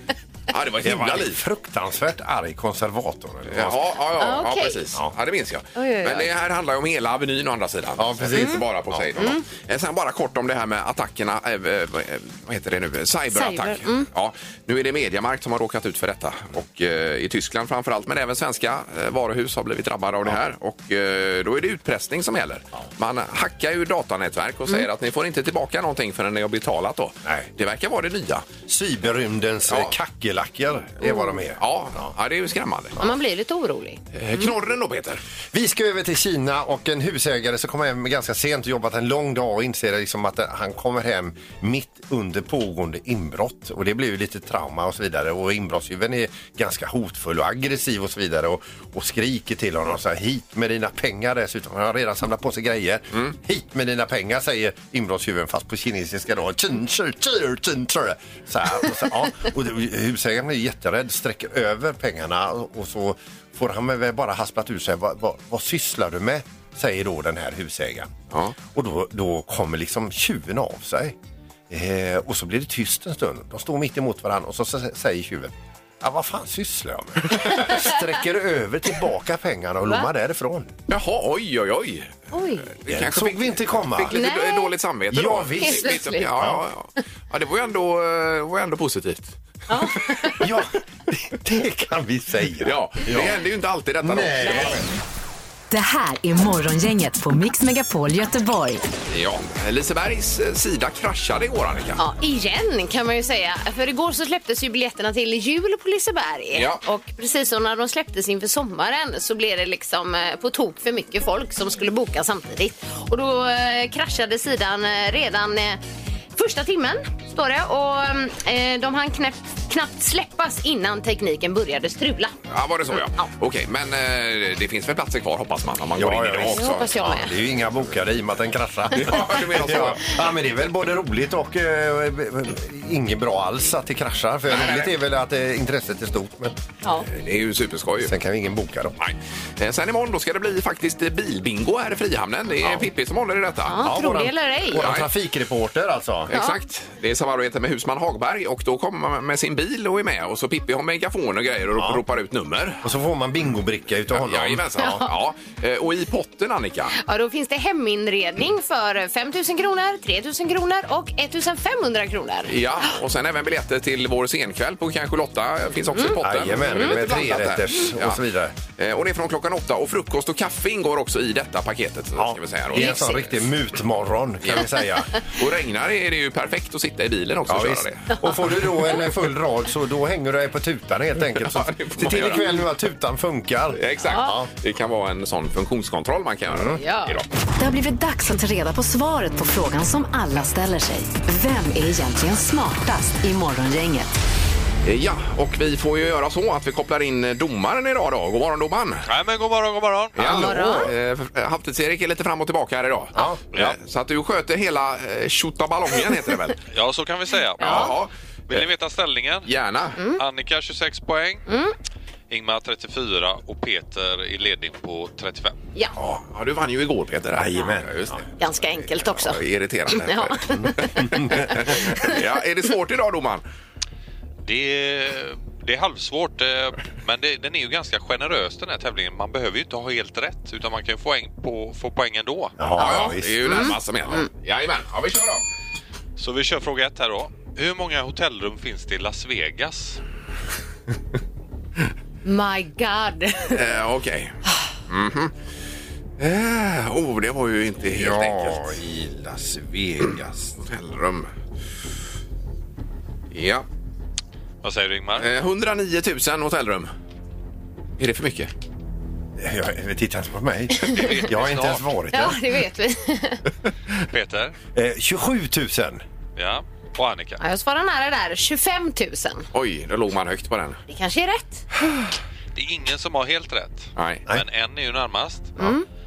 Ja, det var ett Det var himla en liv. fruktansvärt arg konservator. eller vad man Ja, ska- ja, ja, Ah, okej. ja precis. Ja. det minns jag. Oj, oj, oj. Men det här handlar ju om hela Avenyn å andra sidan. Ja, precis. Inte bara på sig. Mm. Sen bara kort om det här med attackerna. eh, eh, Vad heter det nu? Cyberattack. Cyber, mm. Ja, nu är det Mediamarkt som har råkat ut för detta. Och eh, i Tyskland framför allt, men även svenska eh, varuhus har blivit drabbade av det här. Och eh, då är det utpressning som gäller. Man hackar ju datanätverk och Mm. säger att ni får inte tillbaka någonting förrän ni har betalat då. Nej. Det verkar vara det nya. Cyberrymdens Ja. ja. kackerlackor, det är vad de är. Ja, ja det är ju skrämmande. Och man blir lite orolig. Eh, Knorren då Peter? Vi ska över till Kina och en husägare som kommer hem ganska sent och jobbat en lång dag och inser liksom att han kommer hem mitt under pågående inbrott och det blir ju lite trauma och så vidare och inbrottstjuven är ganska hotfull och aggressiv och så vidare och, och skriker till honom så här hit med dina pengar dessutom. Han har redan samlat på sig grejer. Hit med dina pengar säger inbrottstjuven fast på kinesiska då. Chin, chur, chur, chin, chur. Så här, och så, ja. och husägaren är jätterädd, sträcker över pengarna och och så får han väl bara hasplat ur sig. Vad, vad, vad sysslar du med? Säger då den här husägaren. Ja. Och då, då kommer liksom tjuven av sig. Eh, och så blir det tyst en stund. De står mitt emot varandra och så, så säger tjuven. Ja, vad fan sysslar jag med? Sträcker över tillbaka pengarna och lommar därifrån. Jaha, oj, oj, oj. Oj. Det Den såg vi inte komma. Fick lite Nej. då- dåligt samvete Ja, då. visst. Helt plötsligt. Ja, ja, ja. ja, det var ju ändå, eh, var ju ändå positivt. Ja, det kan vi säga. Ja, det händer ju inte alltid detta. då. Nej. Det här är Morgongänget på Mix Megapol Göteborg. Ja, Lisebergs eh, sida kraschade igår, Annika. Ja, igen kan man ju säga. För igår så släpptes ju biljetterna till jul på Liseberg. Ja. Och precis som när de släpptes inför sommaren så blev det liksom eh, på tok för mycket folk som skulle boka samtidigt. Och då eh, kraschade sidan eh, redan eh, första timmen, står det. Och eh, de hann knäppt, knappt släppas innan tekniken började strula. Ja, var det så ja. Ja. Okej, men eh, det finns väl platser kvar hoppas man om man Ja, går in ja, idag visst. Det också. hoppas jag med. Det är ju inga bokade i och med att den kraschar. Ja, du menar så. Ja. ja, men det är väl både roligt och eh, eh, inget bra alls att det kraschar. För roligt är väl att eh, intresset är stort, men Ja. Det är ju superskoj. ju. sen kan ju ingen boka dem. Nej. Eh, Sen imorgon då ska det bli faktiskt eh, bilbingo här i Frihamnen. Det är Pippi som håller i detta. Ja, tror det eller ej. Vår trafikreporter alltså. Exakt. Det är samarbete med Husman Hagberg och då kommer man med sin bil och är med och så Pippi har megafon och grejer och ropar ut nummer. Och så får man bingobricka utav honom. Jajamensan. Ja. Ja. Eh, Och i potten Annika, Ja, då finns det heminredning för 5 000 kronor, 3 000 kronor och 1 500 kronor. ja. och sen även biljetter till vår scenkväll på kanske Lotta finns också i potten. Mm. Jajamän, Det är lite med blandat där. trerätters och så vidare. Eh, Och det är från klockan åtta och frukost och kaffe ingår också i detta paketet. Ska vi säga. då. det är en sån riktig mutmorgon kan vi säga. Och regnar det är det ju perfekt att sitta i bilen också och Ja, köra visst. det. Och får du då en full rad så då hänger du dig på tutan helt enkelt. Så Ja, det får se man till göra. ikväll nu att tutan funkar. Ja, Exakt. Det kan vara en sån funktionskontroll man kan Mm. göra Ja. idag. Det har blivit dags att ta reda på svaret på frågan som alla ställer sig. Vem är egentligen smartast i Morgongänget? Eh, Ja, och vi får ju göra så att vi kopplar in eh, domaren idag då. God morgon domaren! Nej, men god morgon, god morgon. Eh, Halvtids-Erik är lite fram och tillbaka här idag. Ja. Så att du sköter hela eh, tjottaballongen heter det väl? Ja, så kan vi säga. Jaha. Eh, Vill Mm. ni veta ställningen? Gärna. Annika 26 poäng. Ingmar 34 och Peter i ledning på 35. Ja, Ja, du vann ju igår Peter. Jajamän. Just det. ganska enkelt också. Ja, irriterande. Ja. ja, är det svårt idag domaren? Det är, det är halvsvårt, eh, men det, den är ju ganska generös den här tävlingen. Man behöver ju inte ha helt rätt, utan man kan ju få, poäng på, få poäng ändå. Ja, det är ju närmast som gäller. Jajamän, ja vi kör då. Så vi kör fråga ett här då. Hur många hotellrum finns det i Las Vegas? My God. Eh, Okej. Mhm. Eh, oh, det var ju inte helt enkelt. i Las Vegas. Hotellrum. Ja. Vad säger du Ingmar? Eh, 109 000 hotellrum. Är det för mycket? Jag, titta inte på mig. Jag har inte ens varit där. Ja, det vet vi. Peter? Eh, 27 000. Ja. Och Annika? Ja, jag svarar nära där. 25 000. Oj, då låg man högt på den. Det kanske är rätt. Det är ingen som har helt rätt. Nej. Men en är ju närmast.